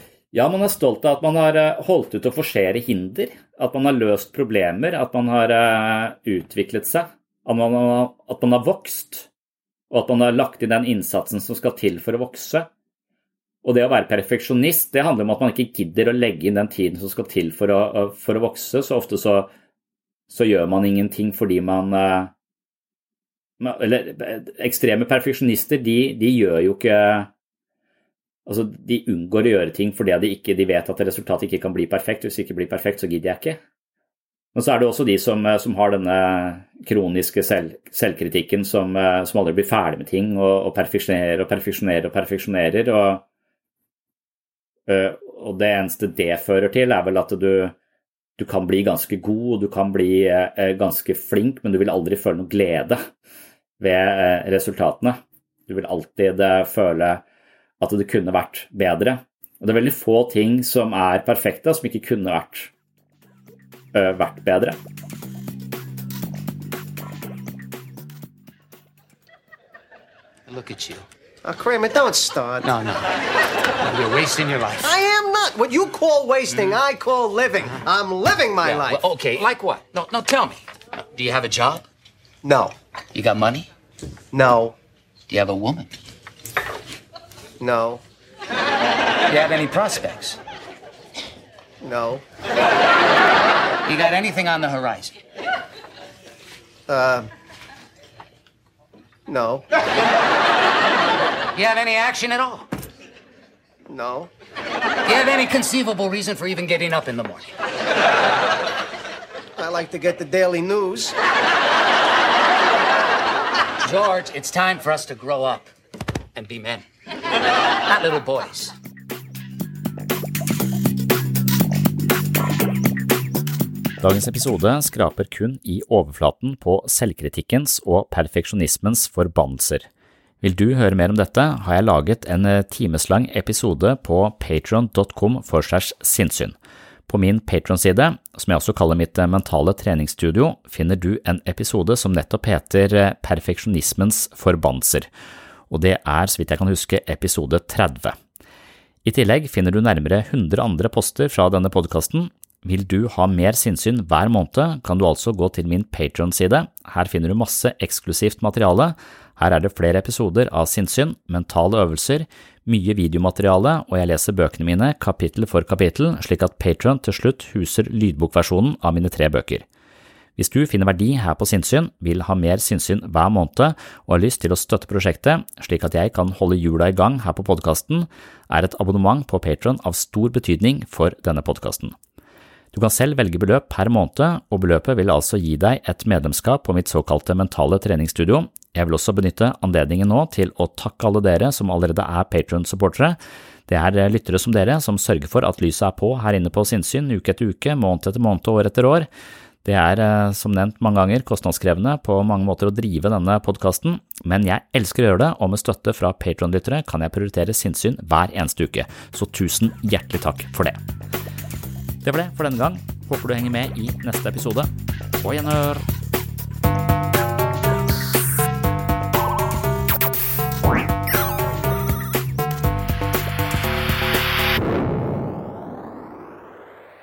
ja, man er stolt av at man har eh, holdt ut å forsere hinder, at man har løst problemer, at man har eh, utviklet seg, at man, at man har vokst, og at man har lagt inn den innsatsen som skal til for å vokse. Og det å være perfeksjonist det handler om at man ikke gidder å legge inn den tiden som skal til for å, for å vokse. Så ofte så, så, gjør man ingenting fordi man eh, Eller ekstreme perfeksjonister, de, de, gjør jo ikke Altså, de unngår å gjøre ting fordi de, ikke, de vet at resultatet ikke kan bli perfekt. Hvis det ikke blir perfekt, så gidder jeg ikke. Men så er det også de som, som har denne kroniske selv, selvkritikken som, som, aldri blir ferdig med ting og, og perfeksjonerer og perfeksjonerer og perfeksjonerer. og Eh, og det eneste det fører til, er vel at du, du kan bli ganske god du kan bli eh, ganske flink, men du vil aldri føle noe glede ved eh, resultatene. Du vil alltid føle at det kunne vært bedre. Og det er veldig få ting som er perfekte, som ikke kunne vært, vært bedre. Look at you. Uh, Kramer, don't start. No, no. You're wasting your life. I am not. What you call wasting, I call living. I'm living my Yeah, life. well, okay, like what? No, no, tell me. Do you have a job? No. You got money? No. Do you have a woman? No. Do you have any prospects? No. You got anything on the horizon? Uh. No. You have any action at all? No. Do you have any conceivable reason for even getting up in the morning? I like to get the daily news. George, it's time for us to grow up and be men, not little boys. Dagens episode skraper kun i overflaten på selvkritikkens og perfeksjonismens forbannelser. Vil du høre mer om dette, har jeg laget en timeslang episode på patron.com for segs sinnssyn. På min Patron-side, som jeg også kaller mitt mentale treningsstudio, finner du en episode som nettopp heter Perfeksjonismens forbannelser, og det er, så vidt jeg kan huske, episode 30. I tillegg finner du nærmere 100 andre poster fra denne podkasten. Vil du ha mer sinnssyn hver måned, kan du altså gå til min Patron-side. Her finner du masse eksklusivt materiale. Her er det flere episoder av sinnssyn, mentale øvelser, mye videomateriale, og jeg leser bøkene mine kapittel for kapittel, slik at Patron til slutt huser lydbokversjonen av mine tre bøker. Hvis du finner verdi her på sinnssyn, vil ha mer sinnssyn hver måned og har lyst til å støtte prosjektet slik at jeg kan holde hjula i gang her på podkasten, er et abonnement på Patron av stor betydning for denne podkasten. Du kan selv velge beløp per måned, og beløpet vil altså gi deg et medlemskap på mitt såkalte mentale treningsstudio. Jeg vil også benytte anledningen nå til å takke alle dere som allerede er Patron-supportere. Det er lyttere som dere som sørger for at lyset er på her inne på sinnssyn uke etter uke, måned etter måned år etter år. Det er, som nevnt mange ganger, kostnadskrevende på mange måter å drive denne podkasten, men jeg elsker å gjøre det, og med støtte fra Patron-lyttere kan jeg prioritere sinnssyn hver eneste uke, så tusen hjertelig takk for det. Det var det for denne gang. Håper du henger med i neste episode. På gjenhør!